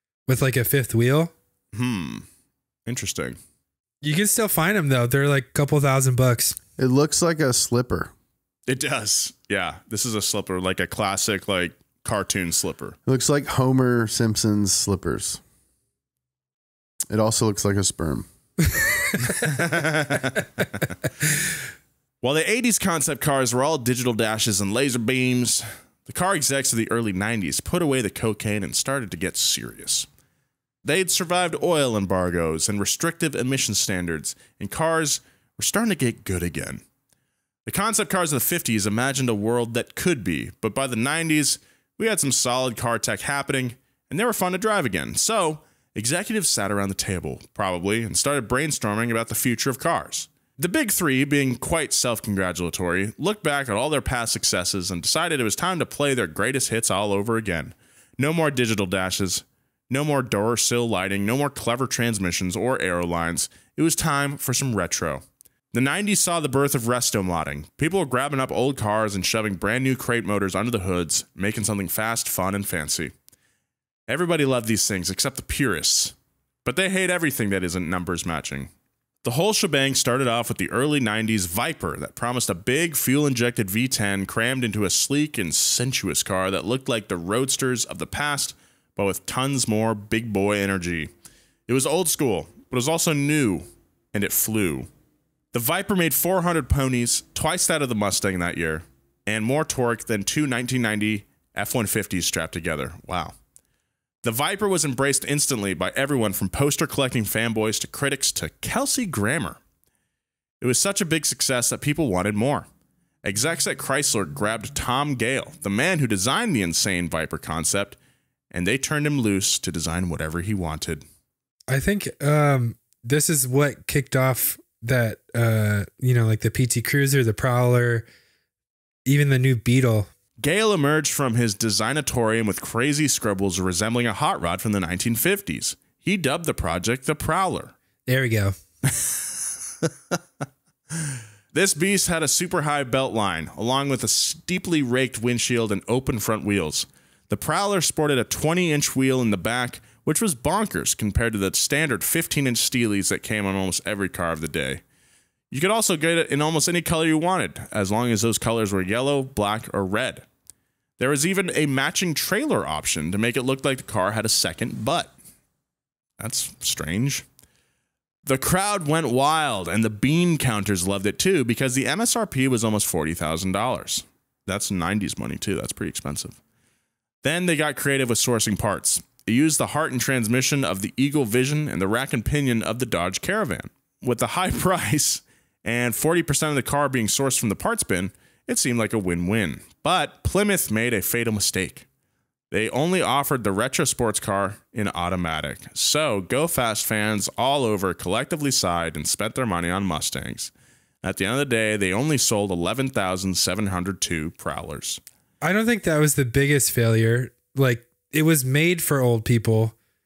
with like a fifth wheel. Hmm. Interesting. You can still find them though. They're like a couple thousand bucks. It looks like a slipper. It does. Yeah. This is a slipper, like a classic, like cartoon slipper. It looks like Homer Simpson's slippers. It also looks like a sperm. While the 80s concept cars were all digital dashes and laser beams, the car execs of the early 90s put away the cocaine and started to get serious. They'd survived oil embargoes and restrictive emission standards, and cars were starting to get good again. The concept cars of the 50s imagined a world that could be, but by the 90s, we had some solid car tech happening, and they were fun to drive again. So, executives sat around the table, probably, and started brainstorming about the future of cars. The big three, being quite self congratulatory, looked back at all their past successes and decided it was time to play their greatest hits all over again. No more digital dashes, no more door sill lighting, no more clever transmissions or aero lines. It was time for some retro. The 90s saw the birth of resto modding. People were grabbing up old cars and shoving brand new crate motors under the hoods, making something fast, fun, and fancy. Everybody loved these things except the purists, but they hate everything that isn't numbers matching. The whole shebang started off with the early 90s Viper that promised a big fuel injected V10 crammed into a sleek and sensuous car that looked like the roadsters of the past, but with tons more big boy energy. It was old school, but it was also new, and it flew. The Viper made 400 ponies, twice that of the Mustang that year, and more torque than two 1990 F 150s strapped together. Wow. The Viper was embraced instantly by everyone from poster collecting fanboys to critics to Kelsey Grammer. It was such a big success that people wanted more. Execs at Chrysler grabbed Tom Gale, the man who designed the insane Viper concept, and they turned him loose to design whatever he wanted. I think um, this is what kicked off that uh, you know, like the PT Cruiser, the Prowler, even the new Beetle. Gale emerged from his designatorium with crazy scribbles resembling a hot rod from the 1950s. He dubbed the project the Prowler. There we go. This beast had a super high belt line, along with a steeply raked windshield and open front wheels. The Prowler sported a 20 inch wheel in the back, which was bonkers compared to the standard 15 inch Steelies that came on almost every car of the day. You could also get it in almost any color you wanted, as long as those colors were yellow, black, or red. There was even a matching trailer option to make it look like the car had a second butt. That's strange. The crowd went wild, and the bean counters loved it too because the MSRP was almost $40,000. That's 90s money too. That's pretty expensive. Then they got creative with sourcing parts. They used the heart and transmission of the Eagle Vision and the rack and pinion of the Dodge Caravan. With the high price and 40% of the car being sourced from the parts bin, it seemed like a win win. But Plymouth made a fatal mistake. They only offered the retro sports car in automatic. So, Go Fast fans all over collectively sighed and spent their money on Mustangs. At the end of the day, they only sold 11,702 Prowlers. I don't think that was the biggest failure. Like it was made for old people